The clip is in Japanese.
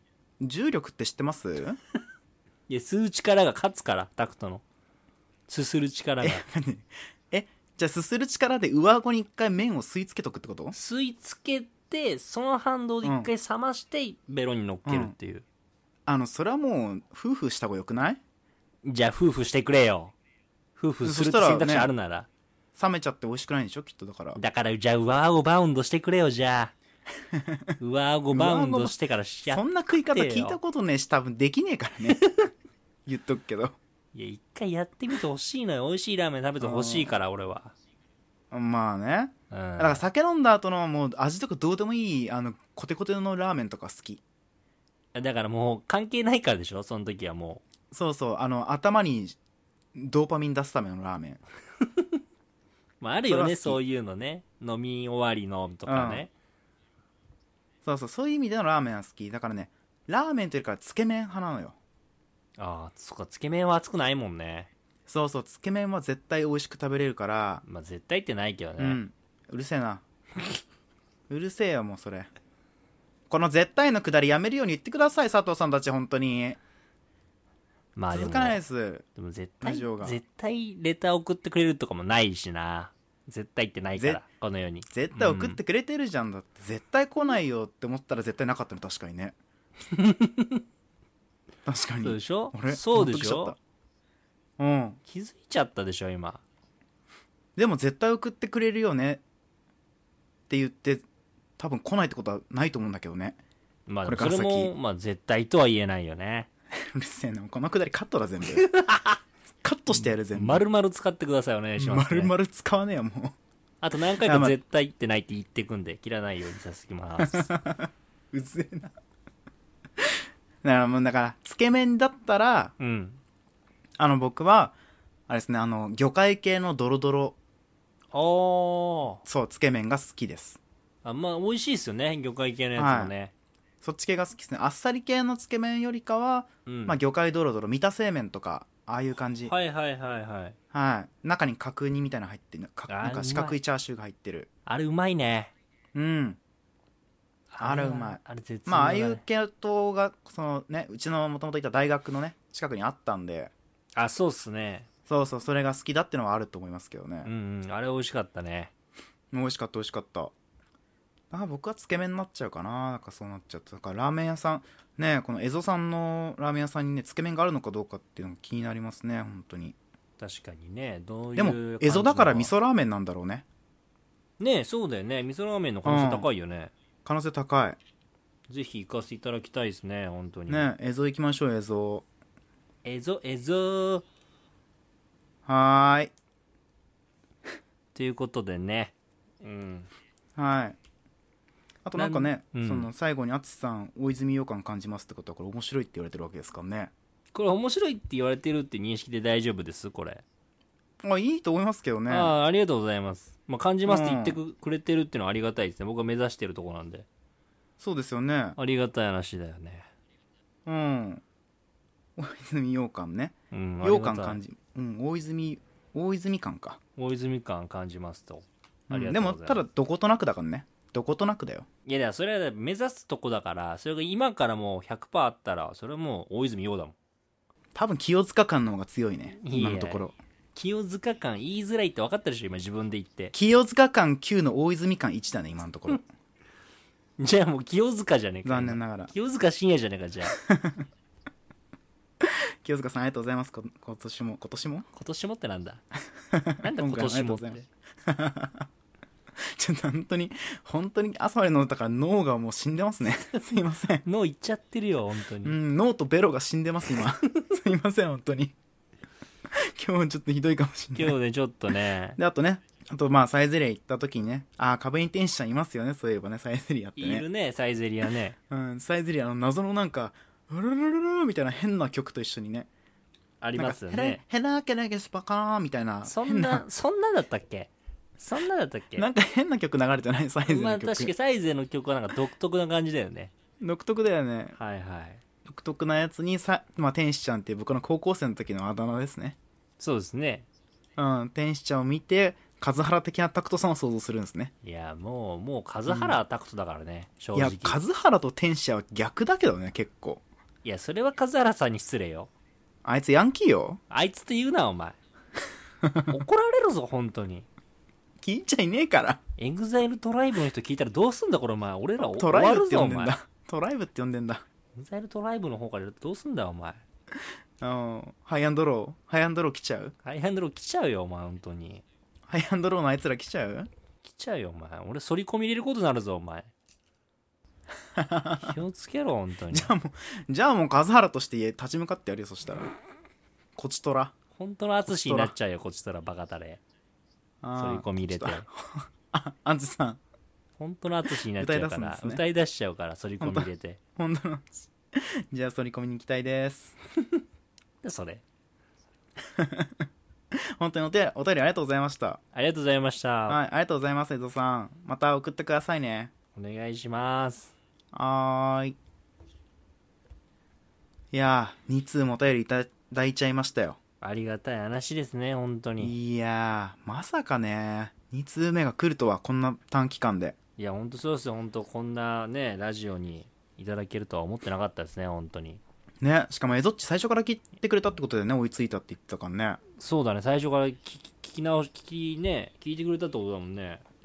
重力って知ってますいや、吸う力が勝つから、タクトの。すする力が。えじゃあすする力で上顎に一回麺を吸い付けとくってこと 吸い付けて、その反動で一回冷まして、ベロに乗っけるっていう。あのそれはもう夫婦した方がよくないじゃあ夫婦してくれよ。夫婦するって選択肢あるなら。冷めちゃって美味しくないんでしょきっとだからだから、じゃあ上顎バウンドしてくれよ、じ ゃあ。上顎バウンドしてからしやそんな食い方やって聞よいたことねえし多分できねえから ね言っとくけどいや、一回やってみてほしいのよ。美味しいラーメン食べてほしいから、俺は。まあねうだからん。酒飲んだ後のもう味とかどうでもいいあのコテコテのラーメンとか好きだからもう関係ないからでしょその時はもそうそうあの頭にドーパミン出すためのラーメンう。まあ、あるよね、それは好きそういうのね。飲み終わりのとかね。そうそうそういう意味でのラーメンは好きだからねラーメンというよりからつけ麺派なのよああ、そっか、つけ麺は熱くないもんね。そうそうつけ麺は絶対美味しく食べれるからまあ、絶対ってないけどね。うんうるせえな うるせえよもうそれこの絶対のくだりやめるように言ってください佐藤さんたち本当にまあで続も、かないですでも絶対、ラジオが絶対レター送ってくれるとかもないしな。絶対ってないかぜら、この世に。絶対送ってくれてるじゃんだって、絶対来ないよって思ったら絶対なかったの確 かにね確かそうでにしょあれそうで納得しちゃっょたうん気づいちゃったでしょ、今。でも絶対送ってくれるよねって言って多分来ないってことはないと思うんだけどね まあ、こでれもかそられ先も、まあ、絶対とは言えないよね。うるせえなこのくだりカットだ全部 カットしてやる全部丸々使ってください、お願いします、ね。丸々使わねえよもうあと何回あかまあ絶対ってないって言ってくんで、切らないようにさせてます。うぜえな。だからもうだから、つけ麺だったら、 うん。あの僕は、あれですね、あの、魚介系のドロドロ、おー。そう、つけ麺が好きです。あまあ、美味しいですよね、魚介系のやつもね。そっち系が好きですね。あっさり系のつけ麺よりかは、うん。まあ魚介ドロドロ、三田製麺とか、ああいう感じ。はい。はいはいはいはい。中に角煮みたいなの入ってる。かあーなんか四う角まいチャーシューが入ってる。あれうまいね。うん。あれうまいあれ絶妙まあ、あだあねいう系統が、そのね、うちのもともといた大学のね、近くにあったんで、あ、そうっすね。そうそう、それが好きだってのはあると思いますけどね。うんうん。あれ美味しかったね。美味しかった美味しかったあ僕はつけ麺になっちゃうかななんかそうなっちゃっただからラーメン屋さんねこの蝦夷さんのラーメン屋さんにねつけ麺があるのかどうかっていうのが気になりますね本当に確かにね。どういうでも感じ蝦の夷だから味。噌ラーメンなんだろうねねえそうだよね。味噌ラーメンの可能性高いよね。可能性高いぜひ行かせていただきたいですね、本当に。ね蝦夷行きましょう蝦夷えぞえぞー。はーいということでね。うん。はいあとなんかね、なんうんその最後に淳さん大泉洋感感じますってことはこれ面白いって言われてるわけですからねこれ面白いって言われてるって認識で大丈夫ですこれ。まあいいと思いますけどねああ、ありがとうございます。まあ、感じますって言ってくくれてるっていうのはありがたいですね。僕が目指してるとこなんで。そうですよねありがたい話だよね。うん大泉洋感ねうん。羊羹感じ。じ、うん、大泉大泉感か大泉感感じますと。ありがでとうごもざいます。ただどことなくだからねどことなくだよ。いやだからそれは目指すとこだからそれが今からもう100%あったらそれはもう大泉洋だもん多分清塚感の方が強いね。いいえ今のところ。清塚感言いづらいって分かったでしょ今自分で言って 清塚感9の大泉感1だね、今のところ。じゃあもう清塚じゃねえか残念ながら。清塚信也じゃねえかじゃあ清塚さんありがとうございます。こ今年も、今年も今年もってなん だなんだ今今回年ももありがとうごっざいてますちょっと本当に、本当に朝まで飲んだから脳がもう死んでま すね。すいません。脳いっちゃってるよ本当うにん、脳とベロが死んでます、今。 すいません、本当に。今日ちょっとひどいかもしれ今ない。日ねちょっとねで、あと ね、あとまあサイゼリア行った時にね、ああ、壁に天使ちゃんいますよね、そういえばね、サイゼリアっているね。ねサイゼリアねうん、サイゼリアの謎のなんか、ルルルルルみたいな変な曲と一緒にね。あありますよね。ヘラヘラケラケスパカーンみたいな。そんな、そんなだったっけそんなだったっけ変な。なんか変な曲流れてないサイゼリまアあの確かに曲。サイゼの曲はなんか独特な感じだよね。独特だよね。はいはい。独特なやつにさ、まあ、天使ちゃんっていう僕の高校生の時のあだ名ですね。そうですね。うん、天使ちゃんを見て、カズハラ的なタクトさんを想像するんですね。いや、もう、もう、数原拓人だからね、正いや直。い、カズハラと天使ちゃんは逆だけどね、結構。や、それは数原さんに失礼よ。あいつヤンキーよ。あいつって言うな、 お前。怒られるぞ、本当に。聞いちゃいねえから。エグザイルトライブの人聞いたらどうすんだ、これ、お前。俺らおト終ラわイブるってぞ、呼おんでん前。エだ。トライブって呼んでんだ。グザイルトライブの方からどうすんだ、お前。うん、ハイアンドロー。ハイアンドロー来ちゃうハイハンドル来ちゃうよ、お前、本当に。ハイアンドローのあいつら来ちゃう来ちゃうよ、お前。俺、反り込み入れることになるぞ、お 前。気をつけろ、本当にじ。ゃあもう、じゃあもうカズハラとして立ち向かってやるよ、そしたら。こちとら。本当の淳になっちゃうよ、こっちとらバカタレ。反り込み入れてちょ。っとあ、アンジさん。本当の淳になっちゃうから、歌い出すんですね歌い出しちゃうから、反り込み入れて。本当の話じゃあ反り込みに行きたいですで、それ。本当にお手お便りありがとうございましたありがとうございました。はいありがとうございます江戸さんまた送ってくださいねお願いします。はーいいやー2通もお便りいただいちゃいましたよありがたい話ですね、本当に。いやーまさかね2通目が来るとはこんな短期間でいや、本当そうですよ、本当こんなね、ラジオにいただけるとは思ってなかったですね、本当に。ねしかも江戸っち最初から聞いてくれたってことでね追いついたって言ってたからねそうだね、最初から聞き聞き直し、聞きね、聞いてくれたってことだもんね。